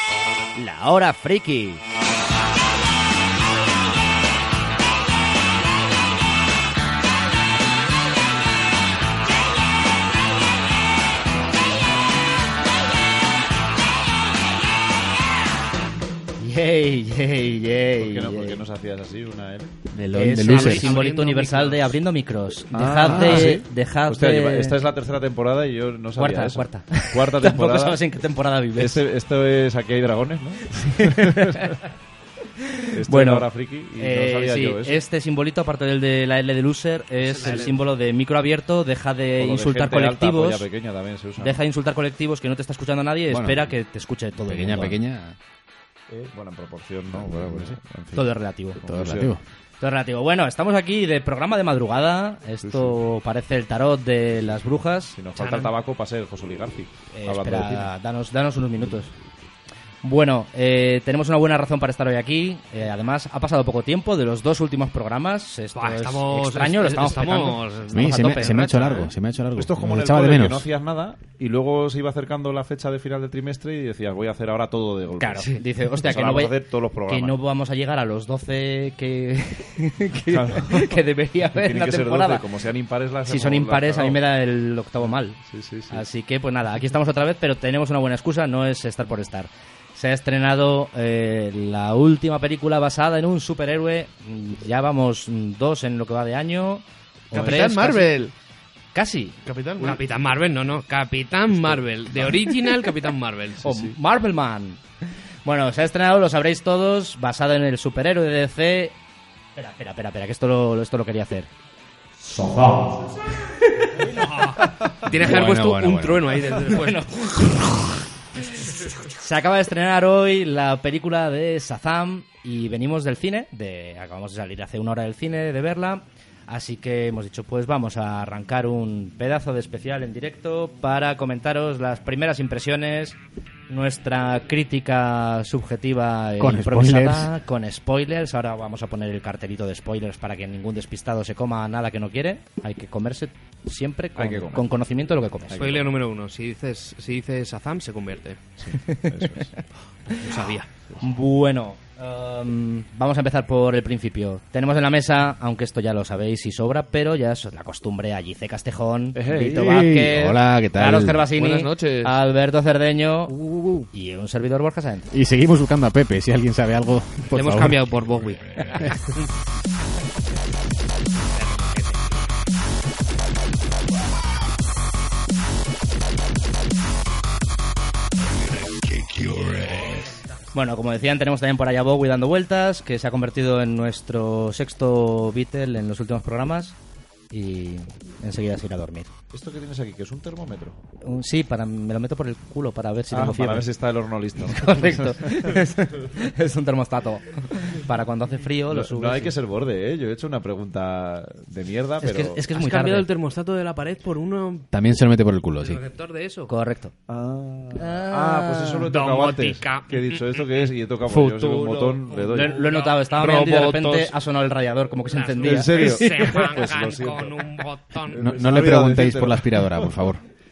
Hora Friki. Yay, yay, yay, ¿Por qué, no, yay. por qué nos hacías así una L? De lo- Es de el losers. simbolito Abriendo universal micros. de abriendo micros. Ah, dejad de. ¿sí? Dejad Hostia, de- lleva- esta es la tercera temporada y yo no sabía Cuarta, eso. cuarta. Cuarta Tampoco temporada. sabes en qué temporada vives. Este- esto es Aquí hay dragones, ¿no? Esto Bueno, es Hora Friki y Eh, no sabía sí, yo eso. este simbolito, aparte del de la L de loser, es el símbolo de micro abierto, deja O de lo de eh, insultar gente alta, colectivos, polla pequeña también se usa. deja de insultar colectivos que no te está escuchando a nadie, Bueno, espera que te escuche todo el Pequeña, mundo. pequeña. Eh, bueno, en proporción, ¿no? Bueno, pues sí. En fin. Todo es relativo. Todo Conclusión. relativo. Todo es relativo. Bueno, estamos aquí de programa de madrugada. Esto parece el tarot de las brujas. Si nos falta el tabaco para ser José Ligarci. Eh, hablando de cine. espera, danos, danos unos minutos. Bueno, eh, tenemos una buena razón para estar hoy aquí. Eh, además, ha pasado poco tiempo de los dos últimos programas. Esto Buah, es estamos- extraño, lo es- estamos, estamos- petando. estamos Sí, a se, me, tope, se me ha macho, hecho largo, ¿eh? se me ha hecho largo. Esto es como Me en el echaba de cole, que menos. no hacías nada y luego se iba acercando la fecha de final de trimestre y decías, voy a hacer ahora todo de golpe. Claro, dice, hostia, Pues que ahora no, vamos voy, a hacer todos los programas. que no vamos a llegar a los 12 que, que, Claro. que debería haber en Tienen la que ser temporada. 12, como sean impares las si son impares, a mí me da el octavo mal. Sí, sí, sí. Así que, pues nada, aquí estamos otra vez, pero tenemos una buena excusa, no es estar por estar. Se ha estrenado eh, la última película basada en un superhéroe. Mm, Ya vamos mm, dos en lo que va de año. o tres, Capitán casi. Marvel. Casi. Capitán Marvel. Capitán Marvel, no, no. Capitán Marvel. De original Capitán Marvel. o Marvel Man. Bueno, se ha estrenado, lo sabréis todos, basado en el superhéroe de DC. Espera, espera, espera, espera, que esto lo, esto lo quería hacer. Tienes que haber Bueno, puesto bueno, un bueno. trueno ahí de- después. Se acaba de estrenar hoy la película de Shazam y venimos del cine, de acabamos de salir hace una hora del cine de verla, así que hemos dicho pues vamos a arrancar un pedazo de especial en directo para comentaros las primeras impresiones, nuestra crítica subjetiva e Con improvisada, spoilers. con spoilers. Ahora vamos a poner el cartelito de spoilers para que ningún despistado se coma nada que no quiere. Hay que comerse siempre con, Hay que comer. con conocimiento de lo que comes. Pues Spoiler número uno. Si dices, si dices Azam, se convierte. Lo sabía. Bueno, em, vamos a empezar por el principio. Tenemos en la mesa, aunque esto ya lo sabéis y sobra, pero ya es la costumbre, allí C. Castejón, Ey, Vito ey, Vázquez, hola, ¿qué tal? Carlos Gervasini, Buenas noches. Alberto Cerdeño Uh, y un servidor Borja Sáenz. Y seguimos buscando a Pepe, si alguien sabe algo. por Le hemos favor. cambiado por Bowie. Bueno, como decían, tenemos también por allá a Bowie dando vueltas, que se ha convertido en nuestro sexto Beatle en los últimos programas y enseguida se irá a dormir. ¿Esto que tienes aquí? que es un termómetro? Un- Sí, para, me lo meto por el culo para ver si ah, tengo para fiebre. ver si está el horno listo. Correcto. es, es un termostato. Para cuando hace frío lo No, subes. no hay y- que ser borde, ¿eh? Yo he hecho una pregunta de mierda, es, pero... que, es que es Has muy cambiado tarde. el termostato de la pared por uno También se lo mete por el culo, sí. receptor de eso. Correcto. Ah, Ah, pues eso lo he tocado Domótica. antes. Que he dicho, ¿esto qué es? Y he tocado pues, yo soy un botón, le Lo, doy. he- lo he notado, estaba mirando y de Robotos. repente ha sonado el radiador como que se Las encendía. ¿En serio? luces Se Pues lo mangan siento. con un botón. No, Se no me ha le olvidado preguntéis decírtelo. por la aspiradora, por favor.